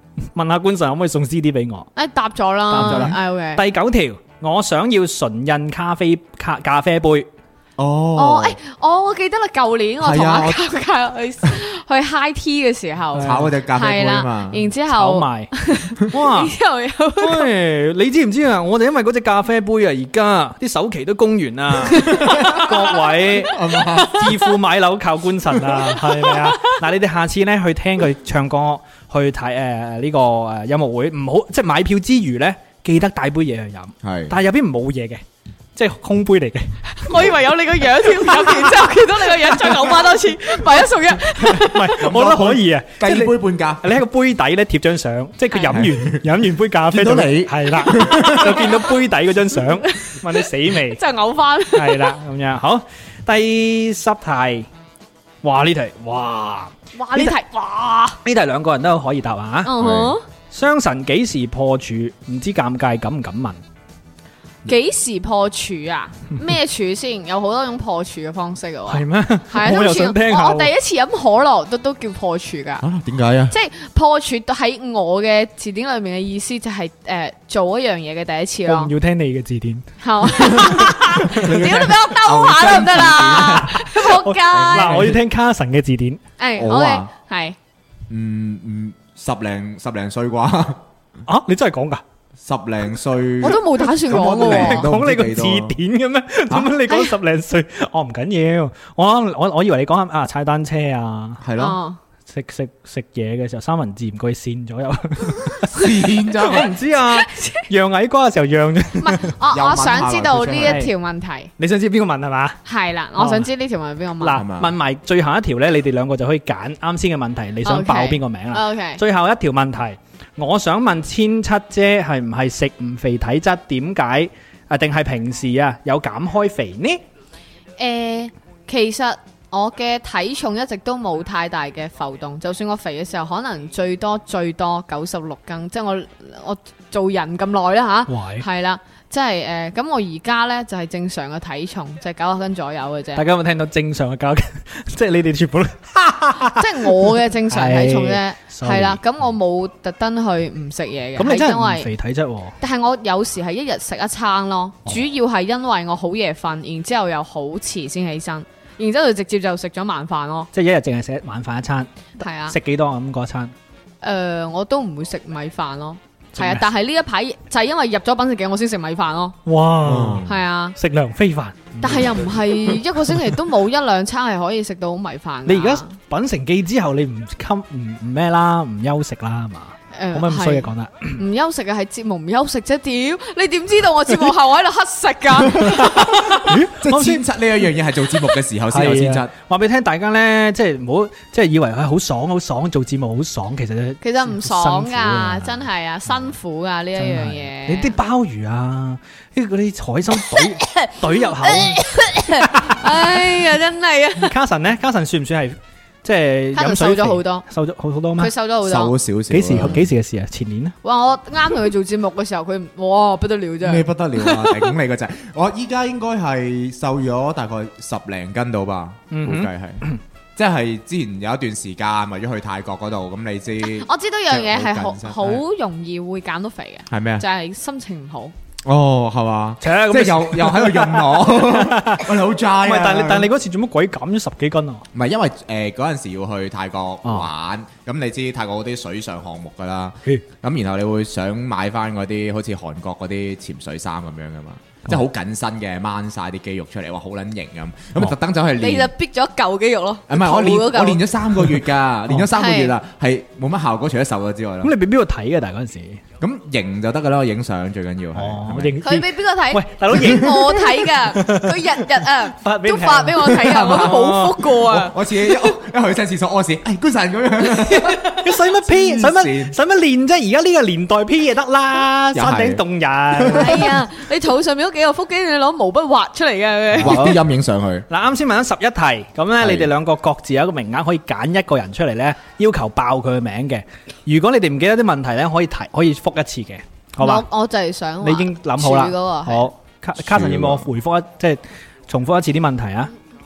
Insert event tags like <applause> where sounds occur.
問下官神可唔可以送 CD 俾我？誒哎答咗啦，答咗啦係 OK。第九條，我想要純印咖啡咖咖啡杯。哦，哦，誒，我我記得啦，舊年我係同啊阿我卡卡去 <laughs> 去 high tea 嘅時候，哦炒嗰只咖啡杯係啊啦嘛，，然之炒後， <laughs> 埋。哇然！之後有。喂，你知唔知啊？我哋因為嗰只咖啡杯啊，而家啲首期都供完 <laughs> 啦，各位致富買樓靠官神啊，係咪啊？嗱，你哋下次咧去聽佢唱歌，去睇诶呢個诶音樂會，唔好即係買票之餘咧，記得帶杯嘢去飲，係但係入邊冇嘢嘅，即係空杯嚟嘅。 <laughs> 我以為有你個樣添，飲完之後見到你個樣，再嘔翻多 <laughs> 次，買一送一。唔係，我覺得可以啊，即係雞你杯半價。你喺個杯底咧貼張相，即係佢飲完 <laughs> 飲完杯咖啡見到就你係啦，就見到杯底嗰張相， <laughs> 問你死未？真係嘔翻。系啦，咁样好。第十题，哇呢题，哇哇！呢題哇，呢题两个人都可以答啊。嗯哼，双神几时破處？唔知尷尬敢唔敢問？幾時破處啊？咩處先？有好多種破處嘅方式嘅喎。係咩？係 <laughs> 我啊，又好似想聽下我我喎第一次飲可樂都都叫破處㗎。啊，點解啊？即係破處喺我嘅字典裏面嘅意思就係呃做一樣嘢嘅第一次啊我唔咯， <laughs> 要聽你嘅字典。係嘛屌你俾我兜下得唔得啦？仆街！嗱，我要聽卡神嘅字典。誒我，OK，啊係嗯嗯，十零十零歲啩， <laughs> 啊，你真係講㗎？十零歲。我都冇打算講咁我嘅哋喎嚟。都唔講你知個幾字多典嘅咩？點解你講十零歲？哦，唔緊要。我我我以為你講下啊踩單車啊，係咯，哦食食食嘢嘅時候三文治唔該跣左右。 <laughs> 線咋我唔知 <laughs> 啊，讓矮瓜嘅時候讓咗。唔係，我又我問下想知道佢呢先一條問題你想知邊個問係嘛？係啦，哦我想知呢條問題邊個問嗱係，嘛問埋最後一條咧，你哋兩個就可以揀啱先嘅問題，你想 OK 爆邊個名啦？哦？OK，最後一條問題，我想問千七姐係唔係食唔肥體質？點解啊？定係平時啊有減開肥呢？誒，呃其實我嘅體重一直都冇太大嘅浮動，就算我肥嘅時候，可能最多最多九十六斤，即係我我做人咁耐啦喂，吓，係啦，即係誒，咁、我而家呢，就係、正常嘅體重，就係九十斤左右嘅大家啫，有冇聽到正常嘅 <laughs> 交？即係你哋全部都即係我嘅正常體重啫， sorry 係啦，咁我冇特登去唔食嘢嘅，咁，你真係因係唔為。肥體哦質喎？但係我有時係一日食一餐咯，主要係因為我好夜瞓，然之後又好遲先起身，然之後就直接就食咗晚飯咯，即係一日淨係食晚飯一餐，係啊。食幾多啊咁嗰餐？诶、呃我都唔會食米飯咯，做係咩啊，但係呢一排就係因為入咗品食嘅，我先食米飯咯，哇！係啊，食量非凡，但係又唔 <laughs> 係一個星期都冇一兩餐係可以食到米飯㗎。你而家品成記之後，你唔襟唔唔咩啦，唔休息啦係嘛？诶可唔可以咁衰嘅講得？呃唔休息嘅係節目唔休息啫，屌你點知道我節目後我喺度乞食 <laughs> 㗎？即係千七呢一樣嘢係做節目嘅時候先有千七係。啊話俾你聽，大家咧即係唔好即係以為佢好爽好爽，做節目好爽，其實其實唔爽辛苦啊㗎，真係啊，辛苦㗎呢一真係樣嘢。你啲鮑魚啊，啲嗰啲海參懟 <laughs> 懟入口。哎呀，真係啊！卡神咧，卡神算唔算係即係卡飲神水瘦咗肥好多，瘦咗好好多咩佢？瘦咗好瘦多。咗少少。幾時幾時嘅事啊？前年啊？哇！我啱同佢做節目嘅時候，佢哇不得了真咩係。不得了啊！頂你個掣！ <laughs> 我依家應該係瘦咗大概十零斤到吧，估嗯哼計係。即係之前有一段時間為咗去泰國嗰度，咁你知係我知道一樣嘢係好腳好好緊身容易會減到肥嘅，咩啊就？係心情唔好。哦，係嘛？切咁即係又又喺度用 <laughs> 我，我哋好 dry 啊唔係，但係你但係你嗰次做乜鬼減咗十幾斤啊？唔係因為誒嗰陣時要去泰國哦玩，咁你知泰國嗰啲水上項目㗎啦，嘿咁然後你會想買翻嗰啲好似韓國嗰啲潛水衫咁樣噶嘛，哦即係好緊身嘅，掹晒啲肌肉出嚟，哇好撚型咁，咁哦特登走去你就練。逼咗一嚿肌肉咯，唔係我練，肚我嗰嚿哦練咗 <laughs> 三個月㗎，練咗三個月啦，係冇乜效果，除咗瘦咗之外啦咁。你俾邊度睇嘅？但係嗰陣時哦咁型就得噶啦，影相最緊要哦係。係咪影佢俾邊個睇？喂大佬影我睇㗎，佢日日啊發俾都你睇發俾我睇啊，我都冇覆過啊。我自己一一去親廁所屙屎，哎官神 <laughs> 咁樣，你使乜 P？黐使乜線使乜練啫？而家呢個年代 P 嘢得啦，又山係頂洞 <laughs> 人。係啊，你肚上面嗰幾個腹肌，你攞毛筆畫出嚟嘅。畫啲陰影上去。嗱，啱先問咗十一題，咁咧係你哋兩個各自有一個名額，可以揀一個人出嚟咧，要求爆佢嘅名嘅。如果你哋唔記得啲問題咧，可以提可以覆一次嘅，好嘛？我我就係想話你已經諗好啦柱嗰個。係好，卡卡神要唔要我回覆一即係重複一次啲問題啊？